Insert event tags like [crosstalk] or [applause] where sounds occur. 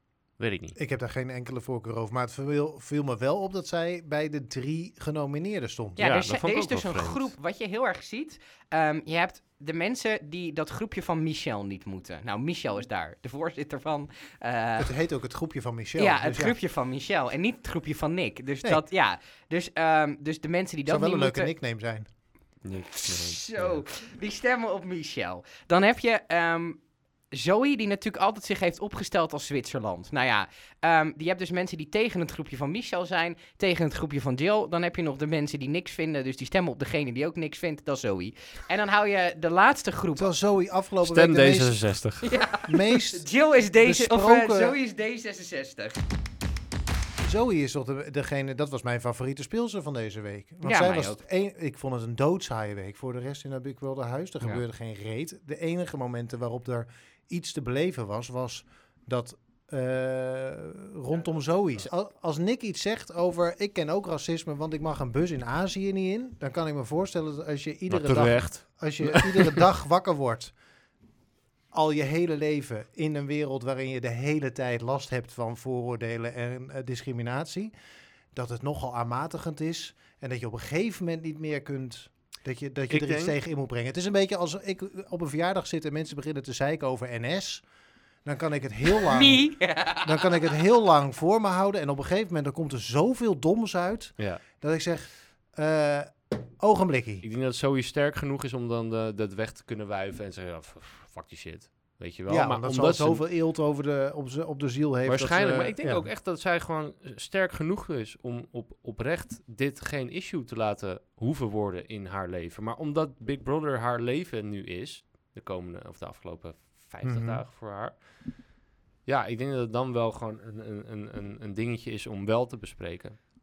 Weet ik niet. Ik heb daar geen enkele voorkeur over. Maar het viel, viel me wel op dat zij bij de drie genomineerden stond. Ja, Ja, er, dat is- vond er ik is ook dus wel een vreemd. groep, wat je heel erg ziet. ehm, je hebt de mensen die dat groepje van Michel niet moeten. Nou, Michel is daar, de voorzitter van. eh, Het heet ook het groepje van Michel. ja, het dus groepje van Michel en niet het groepje van Nick. Dus, Nee. dat, ja. dus, ehm, dus de mensen die zou dat wel niet een leuke moeten... nickname zijn. Niks. nee, Zo, die stemmen op Michel. Dan heb je ehm, Zoe, die natuurlijk altijd zich heeft opgesteld als Zwitserland. Nou ja, ehm, je hebt dus mensen die tegen het groepje van Michel zijn, tegen het groepje van Jill. Dan heb je nog de mensen die niks vinden, dus die stemmen op degene die ook niks vindt, dat is Zoe. En dan hou je de laatste groep. Terwijl Zoe afgelopen Stem week de D66. meest- [laughs] meest Jill is deze, of eh, Besproken. Zoe is D66. Zoe is toch de- degene, dat was mijn favoriete speelster van deze week. Want Ja, zij mij was ook. het een- ik vond het een doodzaaie week. Voor de rest in dat Big Brother huis, er Ja. gebeurde geen reet. De enige momenten waarop er iets te beleven was, was dat eh, rondom Zoe. Al- Als Nick iets zegt over, ik ken ook racisme, want ik mag een bus in Azië niet in. Dan kan ik me voorstellen dat als je iedere dag terecht. [laughs] als je iedere dag wakker wordt, al je hele leven in een wereld waarin je de hele tijd last hebt van vooroordelen en eh, discriminatie, dat het nogal aanmatigend is en dat je op een gegeven moment niet meer kunt. Dat je, dat je Ik er iets denk- tegen in moet brengen. Het is een beetje als ik op een verjaardag zit en mensen beginnen te zeiken over NS. Dan kan ik het heel lang, Wie? dan kan ik het heel lang voor me houden. En op een gegeven moment dan komt er zoveel doms uit Ja. dat ik zeg, eh ogenblikkie. Ik denk dat Zoe sterk genoeg is om dan eh, dat weg te kunnen wuiven en zeggen, ja, f- f- fuck die shit. Weet je wel? ja, maar omdat, ze al zoveel eelt over de, op, ze, op de ziel heeft. dat waarschijnlijk, ze- maar ik denk ja. ook echt dat zij gewoon sterk genoeg is om op, oprecht dit geen issue te laten hoeven worden in haar leven. Maar omdat Big Brother haar leven nu is, de komende of de afgelopen 50 Mhm. dagen voor haar. Ja, ik denk dat het dan wel gewoon een, een, een, een dingetje is om wel te bespreken.